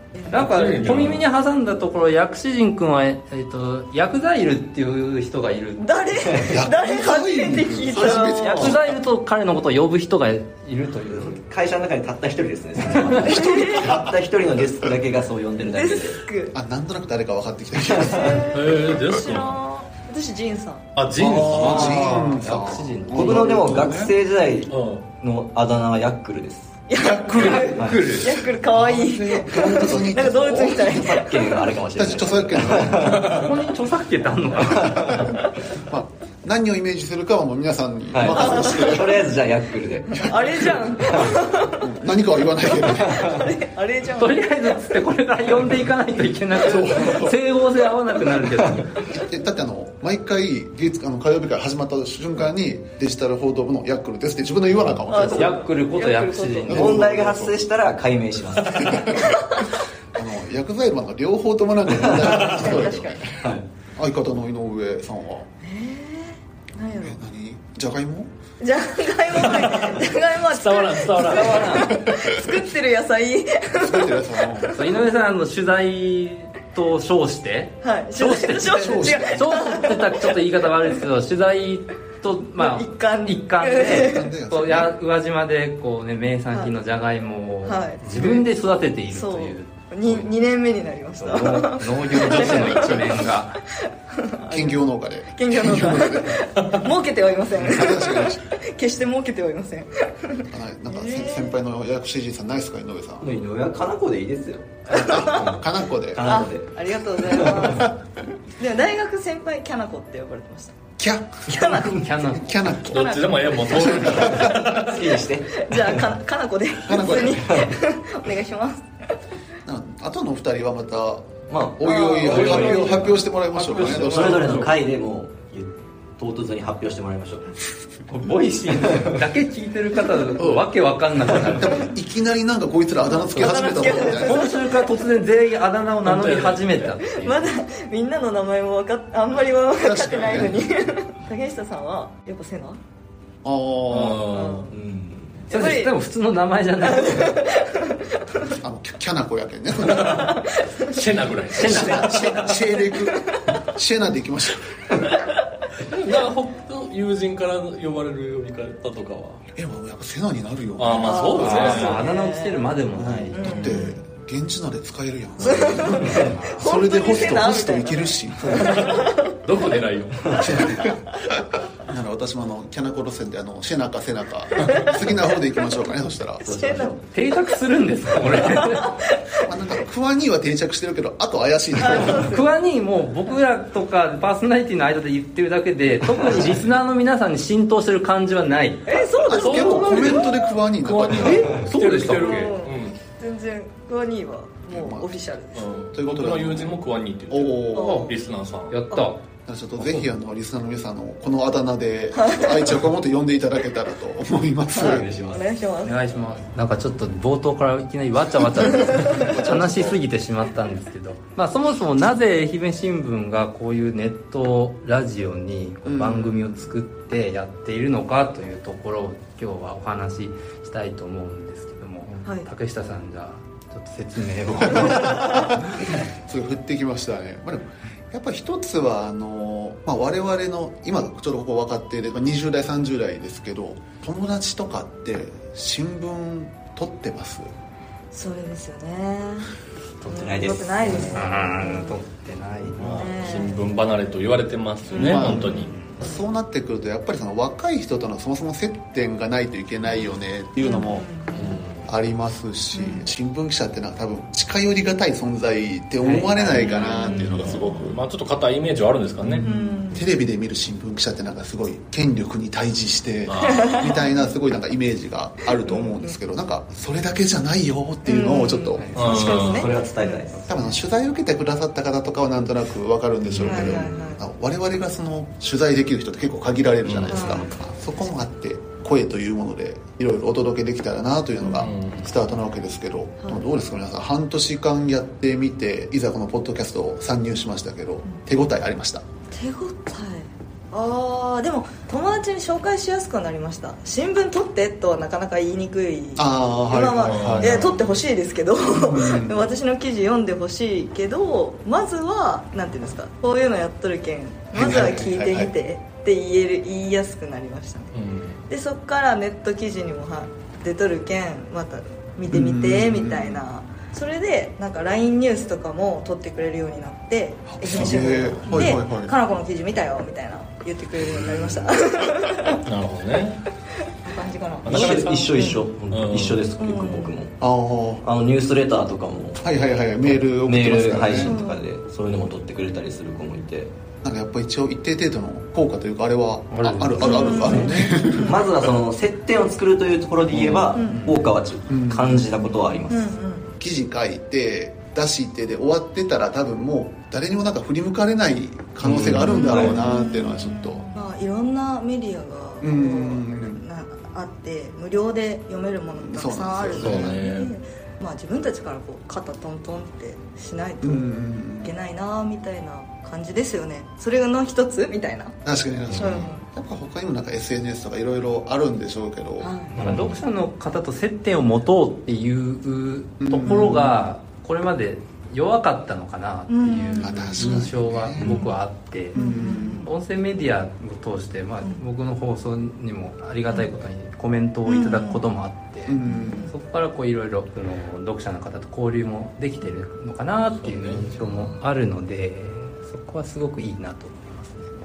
なんか小耳に挟んだところ薬師人君は、えっと薬剤いるっていう人がいる誰誰初めて聞い初めて聞たい薬剤いると彼のことを呼ぶ人がいるという会社の中にたった一人ですね一人たった一人のデスクだけがそう呼んでるだデけでスクあなんとなく誰か分かってきた気がするえー、で知すらかん私ジンさんあジンジさーン薬師人僕のでも学生時代んうんのあだ名はヤックルですヤクルかわいいなんか動物みたいさっきのあれかもしれない私著作権のこねこに著作権ってあんのかなまあ、何をイメージするかはもう皆さんにお任せして、はいとりあえずじゃあヤックルであれじゃん何かは言わないけど、ね、あれあれじゃんとりあえずっつってこれから呼んでいかないといけなくて整合性合わなくなるけどえだってあの毎回月あの火曜日から始まった瞬間にデジタル報道部のヤックルですって自分の言わなあかもしれないあそうヤックルこと薬師人でね問題が発生したら解明しますあの薬剤マンの両方ともなんか問題がありそうだけ確どかに相方の井上さんは何やろえ何じゃがいもじゃがいもがじゃがいもは作伝わらん伝わらん作ってる野菜作ってるやつはそう井上さんあの取材と称してはい称して称して違うそうってたちょっと言い方悪いですけど取材とまあ一環一環で環でこうや宇和島でこうね名産品のじゃがいもをはい自分で育てているそとういうに2年目になりまし農た農業女子の一面が兼業農家で兼業農家儲けてはいません確かに決して儲けてはいませんあなんか先先輩の薬師人さんないですか井上さ ん井上はかなこでいいですよかなっこでかなあこでありがとうございますでも大学先輩キャナコって呼ばれてましたキャキャナコキャナキャナコどっちでもええもう通るから好きにしてじゃあかかなこで普かなこ通でにお願いしますなんかあとのお二人はまたまあおいおいあー発表発表してもらいましょうかね発どう表ししてそもれぞれの回でもう唐突に発表してもらいましょうボイシーだけ聞いてる方だとわけわかんなくなるいきなりなんかこいつらあだ名つけ始めたもんね今週から突然全員あだ名を名乗り始めたっていうまだみんなの名前もわかっあんまりは分かってないのに竹下さんはやっぱセナあううんそれでも普通の名前じゃないああのキャキャナコやけんねんシェナぐらいシェナシェナシェでいくシェナでいきましょうな他の友人から呼ばれる呼び方とかはえもうやっぱセナになるよああまあそうですねあだ名をつけるまでもないだって現地なで使えるや んそれでホス本当にセトナホストいけるしどこ狙いよなら私もあのキャナコ路線であのシェナかセナか 次の方でいきましょうかねそしたらシェナ定着するんですかこれまあなんかクワニーは定着してるけどあと怪しいねクワニーも僕らとかパーソナリティの間で言ってるだけで特にリスナーの皆さんに浸透してる感じはないえそうあだと結構コメントでクワニーの中にえそうでしたっけ来てる全然クアニーはもうオフィシャルですうんということで僕の友人もクワニーってお言ってるおリスナーさんやっただからちょっとぜひあのリスナーの皆さんのこのあだ名で愛着を持って呼んでいただけたらと思いますお願いしまおす願いしまおす願いしますなんかちょっと冒頭からいきなりわちゃわちゃ話しすぎてしまったんですけど、まあ、そもそもなぜ愛媛新聞がこういうネットラジオにこう番組を作ってやっているのかというところを今日はお話ししたいと思うんですけども、はい竹下さんじゃあちょっと説 明をすごい降ってきましたね、まあ、でもやっぱ一つはあの、まあ、我々の今ちょっとここ分かっているまあ20代30代ですけど友達とかって新聞取ってますそれですよね撮ってないです撮ってないですねうん撮ってないなまあね新聞離れと言われてますねうん本当にそうなってくるとやっぱりその若い人とのそもそも接点がないといけないよねっていうのもありますし、新聞記者ってのは多分近寄りがたい存在って思われないかなっていうのがすごく、まあちょっと硬いイメージはあるんですかねテレビで見る新聞記者ってなんかすごい権力に対峙してみたいなすごいなんかイメージがあると思うんですけどなんかそれだけじゃないよっていうのをちょっと確かにねそれは伝えたいです多分取材を受けてくださった方とかはなんとなくわかるんでしょうけどはいはいはい我々がその取材できる人って結構限られるじゃないですかそこもあって声というものでいろいろお届けできたらなというのがうんスタートなわけですけど、でもどうですか皆さん半年間やってみていざこのポッドキャストを参入しましたけど手応えありました手応えあーでも友達に紹介しやすくはなりました新聞取ってとはなかなか言いにくいあーはいまあまはあいはいいや取ってほしいですけど私の記事読んでほしいけどまずはなんていうんですかこういうのやっとるけんまずは聞いはいはていはいはいみてって言える言いやすくなりましたねでそっからネット記事にもは出とるけんまた見てみてうんうんうんみたいなそれでなんか LINE ニュースとかも撮ってくれるようになってあ愛媛新聞すげえではいはいはい「かなこの記事見たよ」みたいな言ってくれるようになりましたこんなるほどねな感じかななかなか一緒一緒、うん一緒です結構うん僕もあああのニュースレターとかもはいはいはいメール送っメてますーかルら配ね信とかでそういうのも取ってくれたりする子もいてなんかやっぱ一応一定程度の効果というかあれはああるあるあるあるねまずはその接点を作るというところで言えば、効果はちうん感じたことはありまうす、んうん記事書いて出してで終わってたら多分もう誰にもなんか振り向かれない可能性があるんだろうなっていうのはちょっとまあいろんなメディアがこううんなあって無料で読めるものたくさんあるそうのなんですよでそうねまあ自分たちからこう肩トントンってしないとういんけないなみたいな感じですよねそれの一つみたいな確かに確かにうんやっぱ他にもなんか SNS とかいろいろあるんでしょうけどはいなんか読者の方と接点を持とうっていうところがこれまで弱かったのかなっていううんあ確かに印象は僕はあってうん音声メディアを通して、まあ、僕の放送にもありがたいことにコメントをいただくこともあってうんそこからこういろいろその読者の方と交流もできてるのかなっていう印象もあるのでそこはすごくいいなと思いますね。